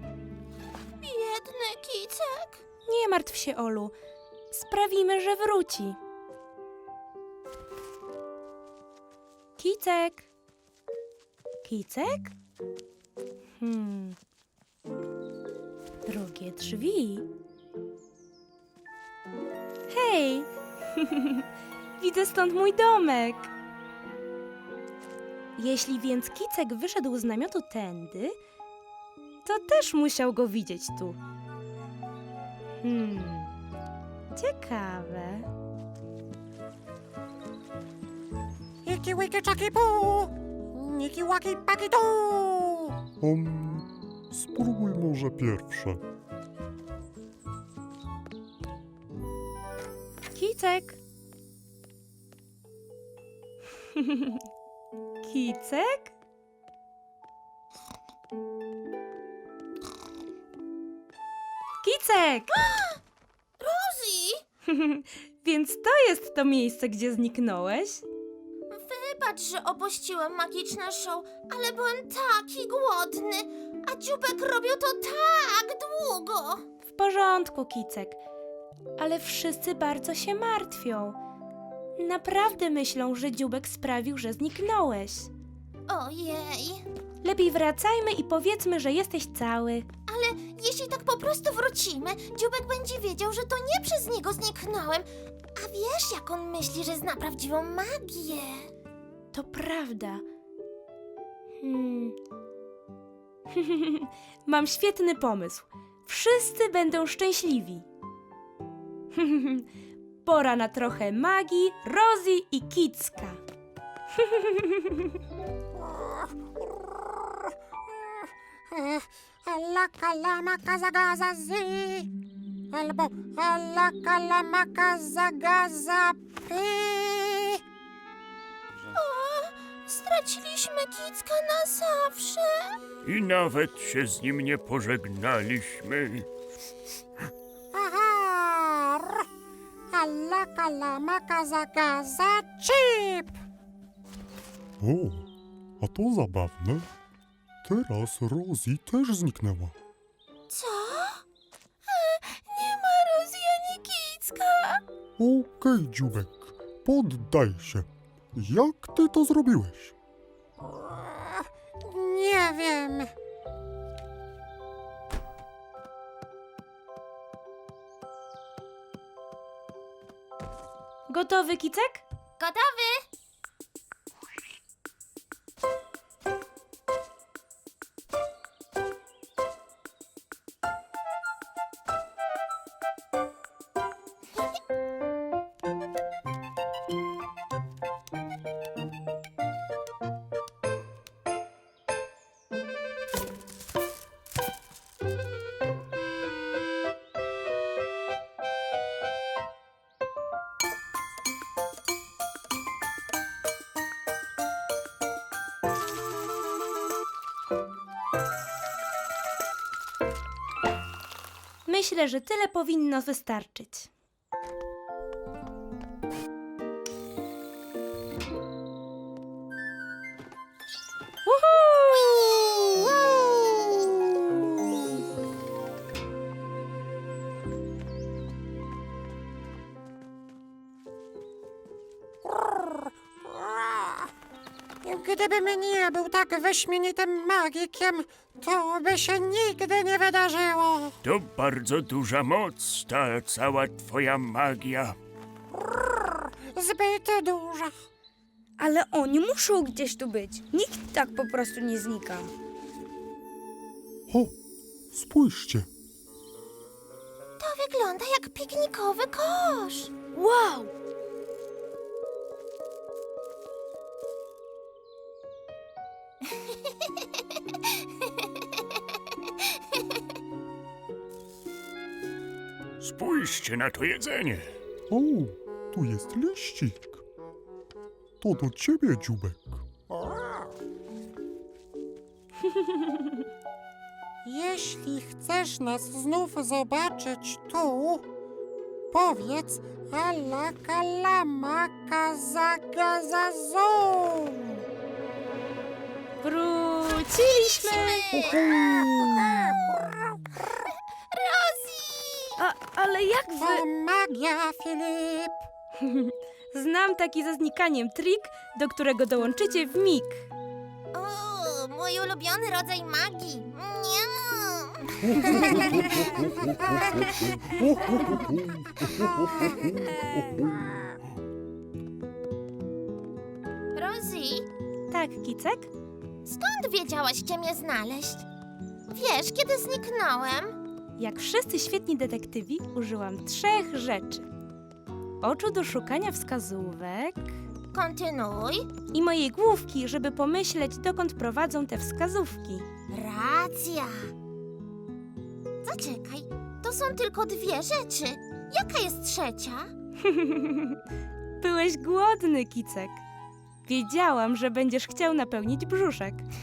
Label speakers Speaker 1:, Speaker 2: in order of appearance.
Speaker 1: Biedny kicek.
Speaker 2: Nie martw się, Olu. Sprawimy, że wróci. Kicek. Kicek? Hmm. Drugie drzwi. Hej! Widzę stąd mój domek. Jeśli więc Kicek wyszedł z namiotu tędy, to też musiał go widzieć tu. Hmm. Ciekawe.
Speaker 3: Iki, wiki, czaki, pu. Niki, łaki, paki, tu.
Speaker 4: Um, spróbuj może pierwsze.
Speaker 2: Kicek. Kicek? Kicek!
Speaker 1: Rosie!
Speaker 2: Więc to jest to miejsce, gdzie zniknąłeś?
Speaker 1: Wybacz, że opuściłem magiczne show, ale byłem taki głodny, a dziubek robił to tak długo.
Speaker 2: W porządku, Kicek. Ale wszyscy bardzo się martwią. Naprawdę myślą, że dziubek sprawił, że zniknąłeś.
Speaker 1: Ojej.
Speaker 2: Lepiej wracajmy i powiedzmy, że jesteś cały.
Speaker 1: Ale jeśli tak po prostu wrócimy, dziubek będzie wiedział, że to nie przez niego zniknąłem. A wiesz, jak on myśli, że zna prawdziwą magię?
Speaker 2: To prawda. Hmm. Mam świetny pomysł. Wszyscy będą szczęśliwi. Pora na trochę magii, Rosie i Kicka.
Speaker 3: Alla kalama kazagaza zy. Albo alla kalama kazagaza py.
Speaker 1: Straciliśmy Kicka na zawsze.
Speaker 5: I nawet się z nim nie pożegnaliśmy.
Speaker 3: Aha. Alla kalama kazagaza chip.
Speaker 4: O, a to zabawne. Teraz Rosie też zniknęła.
Speaker 1: Co? E, Nie ma Rosie ani Kicka.
Speaker 4: Okej, dziubek, poddaj się. Jak ty to zrobiłeś?
Speaker 3: Nie wiem.
Speaker 2: Gotowy, Kicek?
Speaker 1: Gotowy?
Speaker 2: Myślę, że tyle powinno wystarczyć.
Speaker 3: Gdybym nie był tak wyśmienitym magikiem, to by się nigdy nie wydarzyło.
Speaker 5: To bardzo duża moc, ta cała twoja magia.
Speaker 3: Zbyt duża.
Speaker 6: Ale oni muszą gdzieś tu być. Nikt tak po prostu nie znika.
Speaker 4: O, spójrzcie.
Speaker 1: To wygląda jak piknikowy kosz.
Speaker 6: Wow!
Speaker 5: Spójrzcie na to jedzenie.
Speaker 4: O, tu jest liścik. To do ciebie, dziubek.
Speaker 3: Jeśli chcesz nas znów zobaczyć tu, powiedz Alla kalama kazagazazum.
Speaker 2: Wróciliśmy! A, ale jak wy...
Speaker 3: To magia, Filip.
Speaker 2: Znam taki ze znikaniem trik, do którego dołączycie w mig.
Speaker 1: O, mój ulubiony rodzaj magii. Nie. Rosie,
Speaker 2: Tak, Kicek?
Speaker 1: skąd wiedziałaś, gdzie mnie znaleźć? Wiesz, kiedy zniknąłem?
Speaker 2: Jak wszyscy świetni detektywi, użyłam trzech rzeczy. Oczu do szukania wskazówek
Speaker 1: Kontynuuj.
Speaker 2: i mojej główki, żeby pomyśleć, dokąd prowadzą te wskazówki.
Speaker 1: Racja. Zaczekaj, to są tylko dwie rzeczy. Jaka jest trzecia?
Speaker 2: Byłeś głodny, Kicek. Wiedziałam, że będziesz chciał napełnić brzuszek.